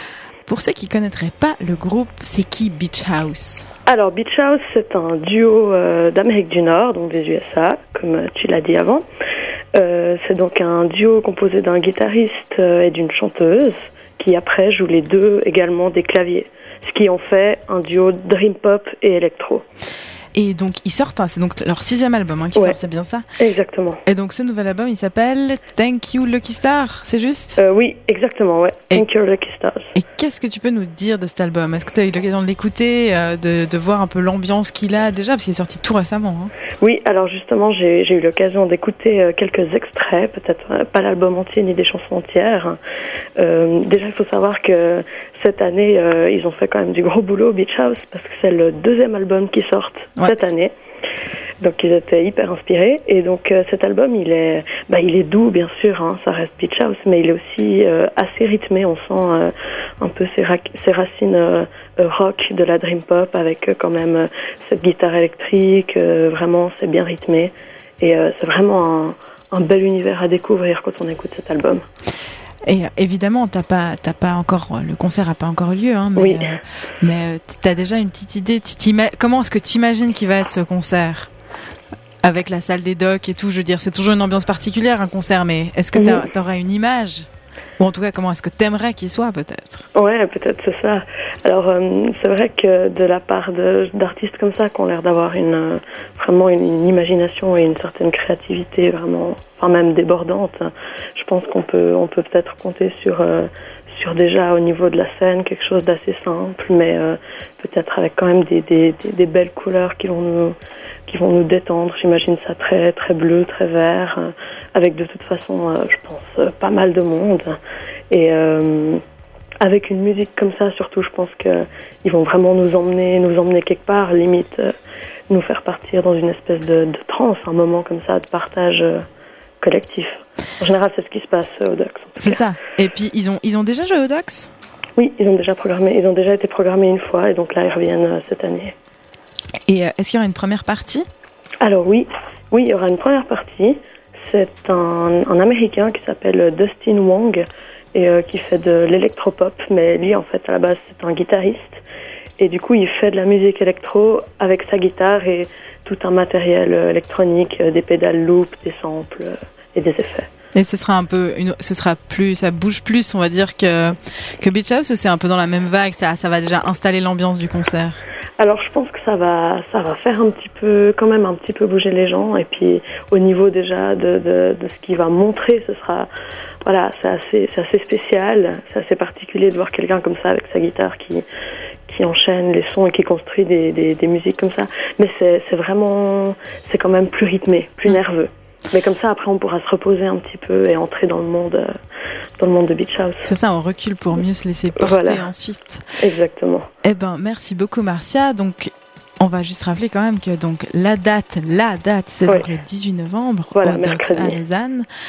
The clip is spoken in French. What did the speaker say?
Pour ceux qui connaîtraient pas le groupe, c'est qui Beach House? Alors Beach House, c'est un duo euh, d'Amérique du Nord, donc des USA, comme tu l'as dit avant. Euh, c'est donc un duo composé d'un guitariste euh, et d'une chanteuse qui après jouent les deux également des claviers, ce qui en fait un duo dream pop et électro. Et donc ils sortent, hein, c'est donc leur sixième album hein, qui Ouais. sort, c'est bien ça Exactement. Et donc ce nouvel album il s'appelle Thank You Lucky Star, c'est juste? Euh, oui, exactement, ouais. Et- Thank you Lucky Stars. Et qu'est-ce que tu peux nous dire de cet album? Est-ce que tu as eu l'occasion de l'écouter, euh, de, de voir un peu l'ambiance qu'il a déjà? Parce qu'il est sorti tout récemment. Hein. Oui, alors justement, j'ai eu l'occasion d'écouter euh, quelques extraits, peut-être pas l'album entier ni des chansons entières. Euh, déjà, il faut savoir que cette année, ils ont fait quand même du gros boulot, Beach House, parce que c'est le deuxième album qui sort Cette année. Donc ils étaient hyper inspirés et donc euh, cet album il est bah, il est doux bien sûr hein, ça reste Beach House mais il est aussi euh, assez rythmé on sent euh, un peu ses, ra- ses racines euh, euh, rock de la dream pop avec quand même cette guitare électrique vraiment c'est bien rythmé et c'est vraiment un, un bel univers à découvrir quand on écoute cet album. Et euh, évidemment, t'as pas, t'as pas encore, le concert a pas encore eu lieu, hein, mais, Oui. euh, mais euh, t'as déjà une petite idée. Comment est-ce que t'imagines qu'il va être ce concert? Avec la salle des docks et tout Je veux dire, c'est toujours une ambiance particulière un concert, mais est-ce que t'auras une image? En tout cas, comment est-ce que t'aimerais qu'il soit peut-être? Ouais, peut-être c'est ça. Alors euh, c'est vrai que de la part d'artistes comme ça qui ont l'air d'avoir une euh, vraiment une, imagination et une certaine créativité vraiment, enfin même débordante, je pense qu'on peut on peut peut-être compter sur euh, sur déjà au niveau de la scène quelque chose d'assez simple, mais peut-être avec quand même des, des, des, belles couleurs qui vont nous qui vont nous détendre. J'imagine ça très très bleu, très vert, avec de toute façon, euh, je pense, euh, pas mal de monde. Et euh, avec une musique comme ça, surtout, je pense que ils vont vraiment nous emmener, nous emmener quelque part, limite nous faire partir dans une espèce de, de transe, un moment comme ça de partage collectif. En général, c'est ce qui se passe au tout C'est ça. Et puis ils ont, ils ont déjà joué au Docks Oui, ils ont déjà programmé, ils ont déjà été programmés une fois, et donc là, ils reviennent cette année. Et est-ce qu'il y aura une première partie? Alors oui, oui, il y aura une première partie. C'est un, Américain qui s'appelle Dustin Wong et euh, qui fait de l'électropop, mais lui en fait à la base c'est un guitariste et du coup il fait de la musique électro avec sa guitare et tout un matériel euh, électronique, euh, des pédales loop, des samples et des effets. Et ce sera un peu, ce sera plus, ça bouge plus, on va dire que que Beach House. ou C'est un peu dans la même vague? Ça, ça va déjà installer l'ambiance du concert? Alors je pense que ça va, ça va faire un petit peu, quand même un petit peu bouger les gens. Et puis au niveau déjà de, de, de ce qu'il va montrer, ce sera, voilà, c'est assez, c'est assez spécial, c'est assez particulier de voir quelqu'un comme ça avec sa guitare qui, qui enchaîne les sons et qui construit des, des, des musiques comme ça. Mais c'est, c'est vraiment, c'est quand même plus rythmé, plus Mm. nerveux. Mais comme ça, après, on pourra se reposer un petit peu et entrer dans le monde, euh, dans le monde de Beach House. C'est ça, on recule pour mieux se laisser porter Voilà. ensuite. Exactement. Eh ben, merci beaucoup, Marcia. Donc, on va juste rappeler quand même que donc la date, la date, c'est le 18 novembre Voilà, au à Lausanne.